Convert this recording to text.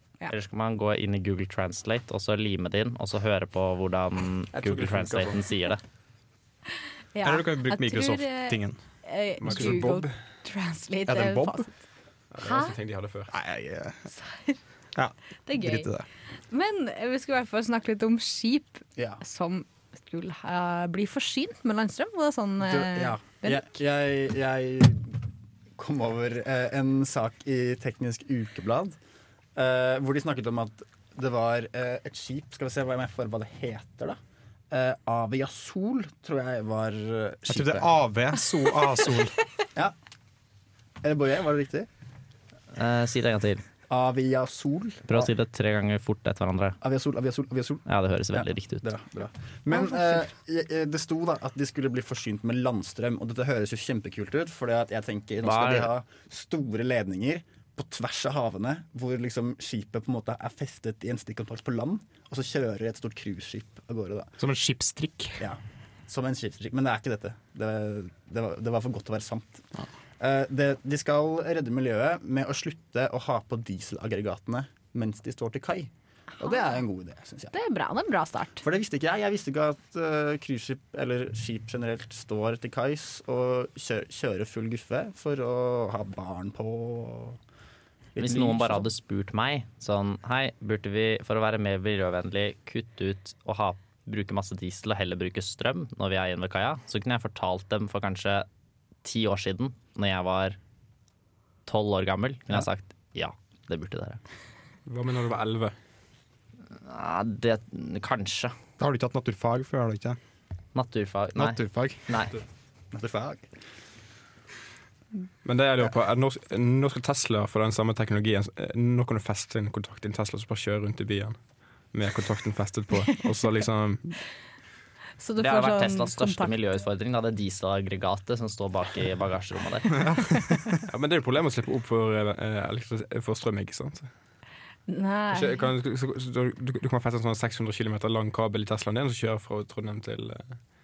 Eller skal man gå inn i Google Translate og så lime det inn, og så høre på hvordan Jeg tror Google det funker sånn. Translaten sier det. Ja, Eller du kan jeg bruke tror, eh, Microsoft-tingen. eh, Microsoft Google Bob. Translate. Er det en eh, Bob? fasit. Det var en ting de hadde før. Nei, jeg eh, Det er driter i gøy. det. Men eh, vi skulle i hvert fall snakke litt om skip Ja. som skulle eh, bli forsynt med landstrøm. Og det er sånn Du, eh, ja. Jeg, Bendik? jeg, jeg kom over eh, en sak i Teknisk Ukeblad eh, hvor de snakket om at det var eh, et skip Skal vi se hva jeg får hva det heter, da. Eh, Avia Sol, tror jeg var eh, Jeg tror det skipet. er AV, so, A-sol. Eh, Boje, var det riktig? Eh, si det en gang til. Avia Sol. Prøv å si det tre ganger fort etter hverandre. Avia Sol, Avia Sol, Avia Sol. Ja, det høres veldig Ja. riktig ut. Bra, bra. Men eh, jeg- jeg- det sto da at de skulle bli forsynt med landstrøm, og dette høres jo kjempekult ut. For jeg tenker nå Hva skal er- de ha store ledninger på tvers av havene, hvor liksom skipet på en måte er festet i en stikkontakt på land, og så kjører et stort cruiseskip av gårde. da Som en skipstrikk. ja. Som en skipsdrikk. Men det er ikke dette. Det, det, var, det var for godt til å være sant. Eh, det, de skal redde miljøet med å slutte å ha på dieselaggregatene mens de står til kai. Og det er en god idé, syns jeg. Det er bra. Det er en bra start. For det visste ikke jeg. Jeg visste ikke at eh, cruiseskip, eller skip generelt, står til kais og kjører, kjører full guffe for å ha barn på. Litt Hvis lys noen og bare sånn. hadde spurt meg sånn Hei, burde vi for å være mer miljøvennlig kutte ut og ha, bruke masse diesel og heller bruke strøm når vi er inne ved kaia, så kunne jeg fortalt dem for kanskje ti år siden, når jeg var tolv år gammel, kunne jeg sagt ja, det burde dere. Hva med når du var elleve? Ja, det Kanskje. Da har du ikke hatt naturfag før, har du ikke? Naturfag Nei. Naturfag. nei. Naturfag. Men det jeg lurer på, er nå, nå skal Tesla få den samme teknologien. eh, Nå kan du feste en kontakt i en Tesla som bare kjører rundt i byen med kontakten festet på. Og så liksom Så du Det får har vært sånn Teslas største kontakt. miljøutfordring. Da, det dieselaggregatet som står bak i bagasjerommet der. Ja, Men det er jo problemet å slippe opp for, eh, elektris for strøm, ikke sant? Nei. Ikke, kan, så, så, du, du kan feste en sånn 600 km lang kabel i Teslaen din som kjører fra Trondheim til eh,